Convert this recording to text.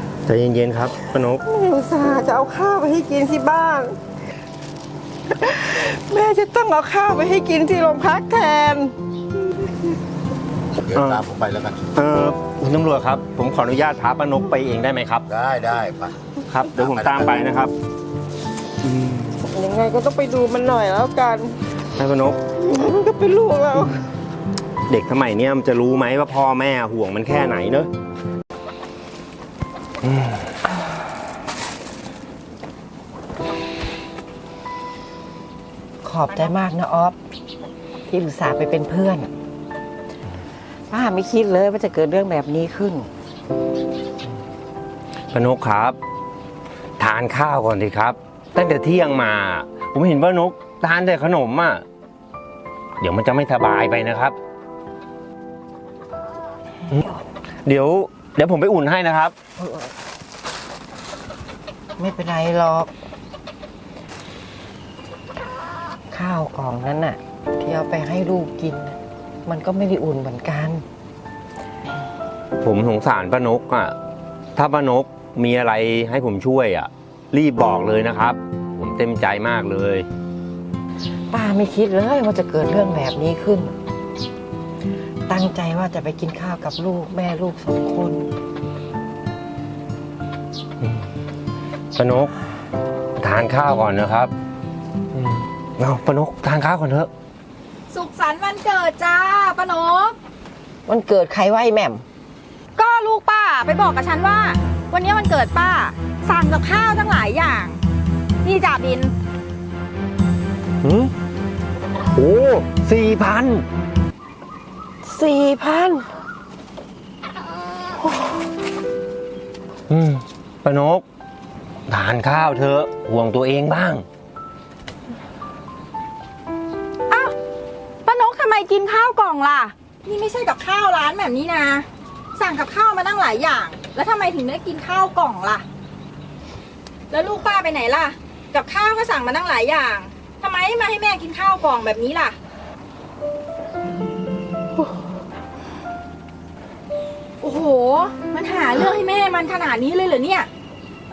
ใจเย็นๆครับป้านกแม่อุตส่าห์จะเอาข้าวไปให้กินที่บ้าน แม่จะต้องเอาข้าวไปให้กินที่โรงพักแทน เดี๋ยวอ่าตามผมไปแล้วกัน เออคุณตำรวจครับ ผมขออนุญาตพาป้านกไปเองได้ไหมครับ ได้ได้ไปครับ เดี๋ยวผมตามไปนะครับ ยังไงก็ต้องไปดูมันหน่อยแล้วกัน ให้ป้านกมันก็เป็นลูกเรา เด็กสมัยเนี้ยมันจะรู้ไหมว่าพ่อแม่ห่วงมันแค่ไหนเนอะขอบใจมากนะออฟที่อุตส่าห์ไปเป็นเพื่อน ป้าไม่คิดเลยว่าจะเกิดเรื่องแบบนี้ขึ้นป้านกครับ ทานข้าวก่อนสิครับ ตั้งแต่เที่ยงมา ผมเห็นว่านกทานแต่ขนมอะ เดี๋ยวมันจะไม่สบายไปนะครับอืมเดี๋ยว เดี๋ยวผมไปอุ่นให้นะครับ ไม่เป็นไรหรอก ข้าวกล่องนั้นน่ะ ที่เอาไปให้ลูกกินน่ะมันก็ไม่ได้อุ่นเหมือนกัน ผมสงสารป้านกอะ ถ้าป้านกมีอะไรให้ผมช่วยอะ รีบบอกเลยนะครับ ผมเต็มใจมากเลย ป้าไม่คิดเลยว่าจะเกิดเรื่องแบบนี้ขึ้น ตั้งใจว่าจะไปกินข้าวกับลูกแม่ลูกสองคนป้านกทานข้าวก่อนนะครับอืมเอาป้านกทานข้าวก่อนเถอะ สุขสันต์วันเกิดจ้าป้านก มันเกิดใครไวะไอ้แหม่ม ก็ลูกป้าไปบอกกับฉันว่า วันนี้วันเกิดป้า สั่งกับข้าวทั้งหลายอย่าง นี่จ่าบิน หืมโอ้สี่พันสี่พันอืมป้านกทานข้าวเถอะห่วงตัวเองบ้างป้านกทำไมกินข้าวกล่องล่ะ นี่ไม่ใช่กับข้าวร้านแบบนี้นะ สั่งกับข้าวมาตั้งหลายอย่าง แล้วทำไมถึงได้กินข้าวกล่องล่ะ แล้วลูกป้าไปไหนล่ะ กับข้าวก็สั่งมาตั้งหลายอย่าง ทำไมมาให้แม่กินข้าวกล่องแบบนี้ล่ะ โอ้โห มันหาเรื่องให้แม่มันขนาดนี้เลยเหรอเนี่ย